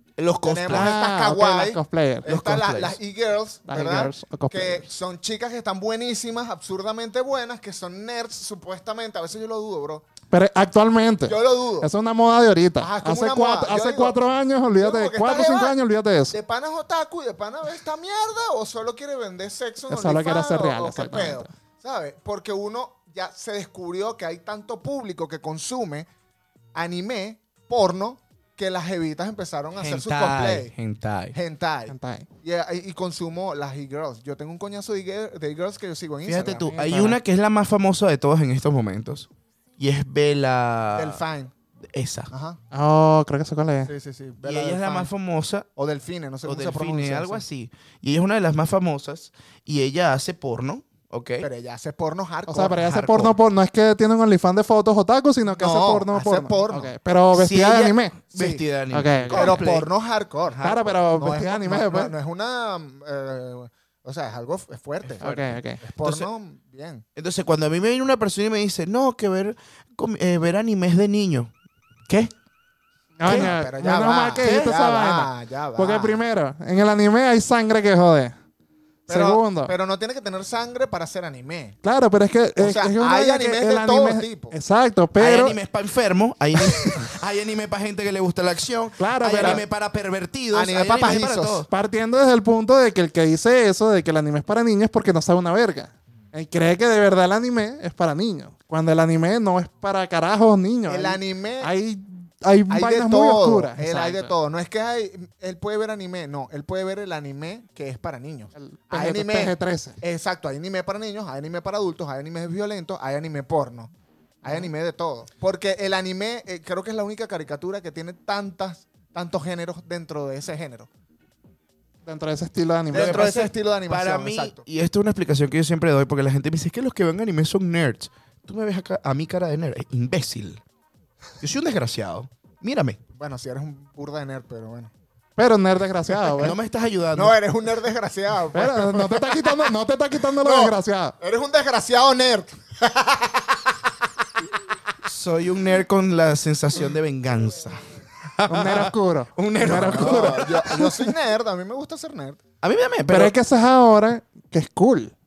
Los cosplays. Tenemos estas Ah, ok, kawaii. las cosplayers. Los Están la- cosplays. las e-girls, Las ¿verdad? e-girls o cosplayers. que son chicas que están buenísimas, absurdamente buenas, que son nerds supuestamente. A veces yo lo dudo, bro. Pero actualmente. Yo lo dudo. Esa es una moda de ahorita. Ajá, es como hace una cuatro, moda. Yo hace digo- cuatro años, olvídate como de que cuatro o esta cinco jeva años, olvídate de eso. ¿De pana es otaku y de pana ve esta mierda o solo quiere vender sexo en Eso lo quiere OnlyFans hacer o- real, o qué exactamente. pedo? ¿Sabes? Porque uno ya se descubrió que hay tanto público que consume anime, porno, que las evitas empezaron a hacer su cosplay. hentai. Hentai. Hentai. Y, eh, y consumo las e-girls. Yo tengo un coñazo de e- de e-girls que yo sigo en Fíjate Instagram. tú, Instagram. hay una que es la más famosa de todas en estos momentos. Y es Bella. Delfine. Esa. Ajá. Oh, creo que eso cuál es. Sí, sí, sí. Y ella es la más famosa. O delfine, no sé O cómo se Delfine, pronuncia. algo sí. así. Y ella es una de las más famosas. Y ella hace porno. ¿Ok? Pero ella hace porno hardcore. O sea, pero ella hace hardcore. porno por, no es que tiene un OnlyFans de fotos otaku, sino que hace No, porno hace porno. porno. Ok, Pero vestida Si de ella- anime. Vestida de anime. Ok, ok. Pero Cosplay. porno hardcore. Claro, hardcore. pero no es, vestido de anime, no- no- pues. no es una. eh, o sea, es algo fu- es fuerte. Ok, ok. Es porno bien. Entonces, cuando a mí me viene una persona y me dice, no, que ver, com- eh, ver animes de niño. ¿Qué? Coño, Pero ya menos va. mal que dijiste ya esa va, vaina. ya va. Porque primero, en el anime hay sangre que jode. Pero- Segundo. Pero no tiene que tener sangre para ser anime. Claro, pero es que es, sea, es una hay vaina que animes de el todo anime- tipo. Exacto, hay pero animes para enfermos, hay, hay anime para gente que le gusta la acción, Claro, hay pero- anime para pervertidos, Anime hay pa' anime pajizos. todo. partiendo desde el punto de que el que dice eso de que el anime es para niños es porque no sabe una verga. Él cree que de verdad el anime es para niños, cuando el anime no es para carajos niños. El Hay- anime- hay hay, Hay de vainas muy todo. oscuras. Él hay de Exacto. todo. No es que hay, él puede ver anime. No, él puede ver el anime que es para niños. El PG- Hay anime. PG-13. Exacto, hay anime para niños, hay anime para adultos, hay anime violentos, hay anime porno. Hay anime de todo. Porque el anime eh, creo que es la única caricatura que tiene tantas, tantos géneros dentro de ese género. Dentro de ese estilo de anime. Dentro de pasa ese es- estilo de animación. Para mí, exacto. y esto es una explicación que yo siempre doy, porque la gente me dice, es que los que ven anime son nerds. Tú me ves acá, a mi cara de nerd, eh, imbécil. Yo soy un desgraciado. Mírame, Bueno, si eres un burda de nerd, pero bueno. Pero nerd desgraciado, güey. no me estás ayudando. eh. No, eres un nerd desgraciado. pues. Pero no te está quitando, no te está quitando lo No, desgraciado. Eres un desgraciado nerd. Soy un nerd con la sensación de venganza. Un nerd oscuro. Un nerd. oscuro. No, yo, yo soy nerd, a mí me gusta ser nerd. A mí Pero también, pero es que eso es ahora que es cool.